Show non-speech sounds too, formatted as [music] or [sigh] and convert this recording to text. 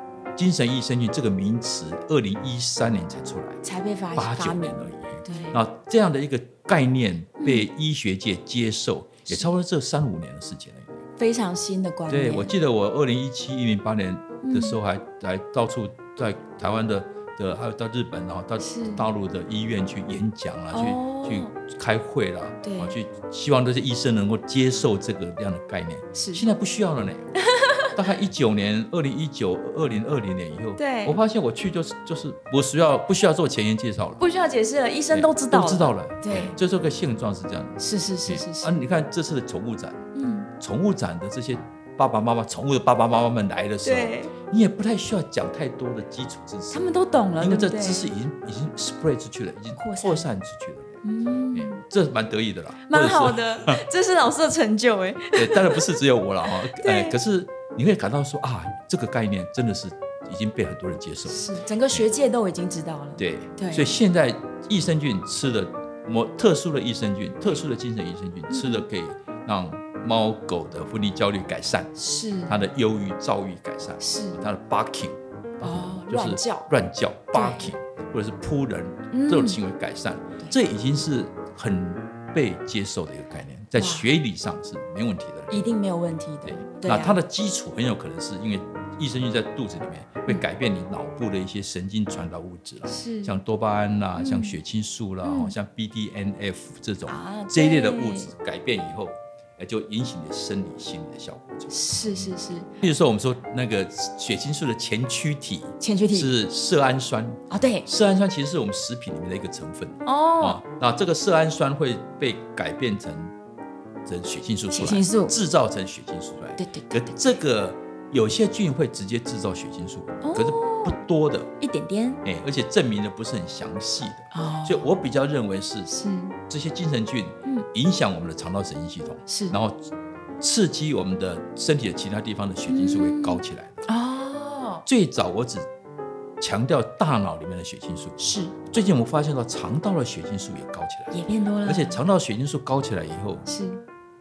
对精神益生菌这个名词，二零一三年才出来，才被发八发九明年，而已。对，那这样的一个概念嗯被医学界接受，也差不多这三五年的时间了。非常新的观念，对，我记得我二零一七、一零八年的时候还，还、到处在台湾的的，还有到日本，然后到是大陆的医院去演讲啊，哦去去开会啦，对啊，去希望这些医生能够接受这个这样的概念。是现在不需要 [laughs] 了呢。大概一九年、二零一九、二零二零年以后，对我发现我去就是就是我需要不需要做前言介绍了，不需要解释了，医生都知道，哎都知，道了。对哎这这个现状是这样的。是是是哎是啊，是，你看这次的宠物展，嗯，宠物展的这些爸爸妈妈、宠物的爸爸妈妈们来的时候，对，你也不太需要讲太多的基础知识他，们都懂了，因为对这不对知识，已经已经 spread 出去了，已经扩散扩散出去了。嗯，哎这蛮得意的啦，蛮或好者 [laughs] 是。的， [laughs] 这是老师的成就，哎，对，当然不是只有我了哈。对哎，可是你会感到说啊，这个概念真的是已经被很多人接受了。是整个学界都已经知道了，对对所以现在益生菌吃的某特殊的益生菌、特殊的精神益生嗯菌吃的可以让猫狗的分离焦虑改善，是它的忧郁、躁郁改善，是它的 barking 哦，就是乱叫，乱叫 barking 或者是扑人嗯这种行为改善，对这已经是很被接受的一个概念，在哇学理上是没问题的。一定没有问题的对，，对那啊，它的基础很有可能是因为益生菌在肚子里面会改变你脑部的一些神经传导物质啦，啊是像多巴胺啦、嗯像血清素啦、哦嗯像 BDNF 这种、啊这一类的对物质改变以后，呃，就引起你的生理、心理的效果。是是是，比如说，我们说那个血清素的前驱体前驱体是色氨酸，啊，对，色氨酸其实是我们食品里面的一个成分哦啊，。那这个色氨酸会被改变成成血清素出血来，清素，制造成血清素出来。对对可对对，这个有些菌会直接制造血清素，哦可是不多的，一点点，哎、而且证明的不是很详细的，哦，所以我比较认为是是这些精神菌嗯影响我们的肠道神经系统，是，然后刺激我们的身体的其他地方的血清素会高起来。哦，最早我只强调大脑里面的血清素，是最近我发现到肠道的血清素也高起来，也变多了，而且肠道血清素高起来以后，是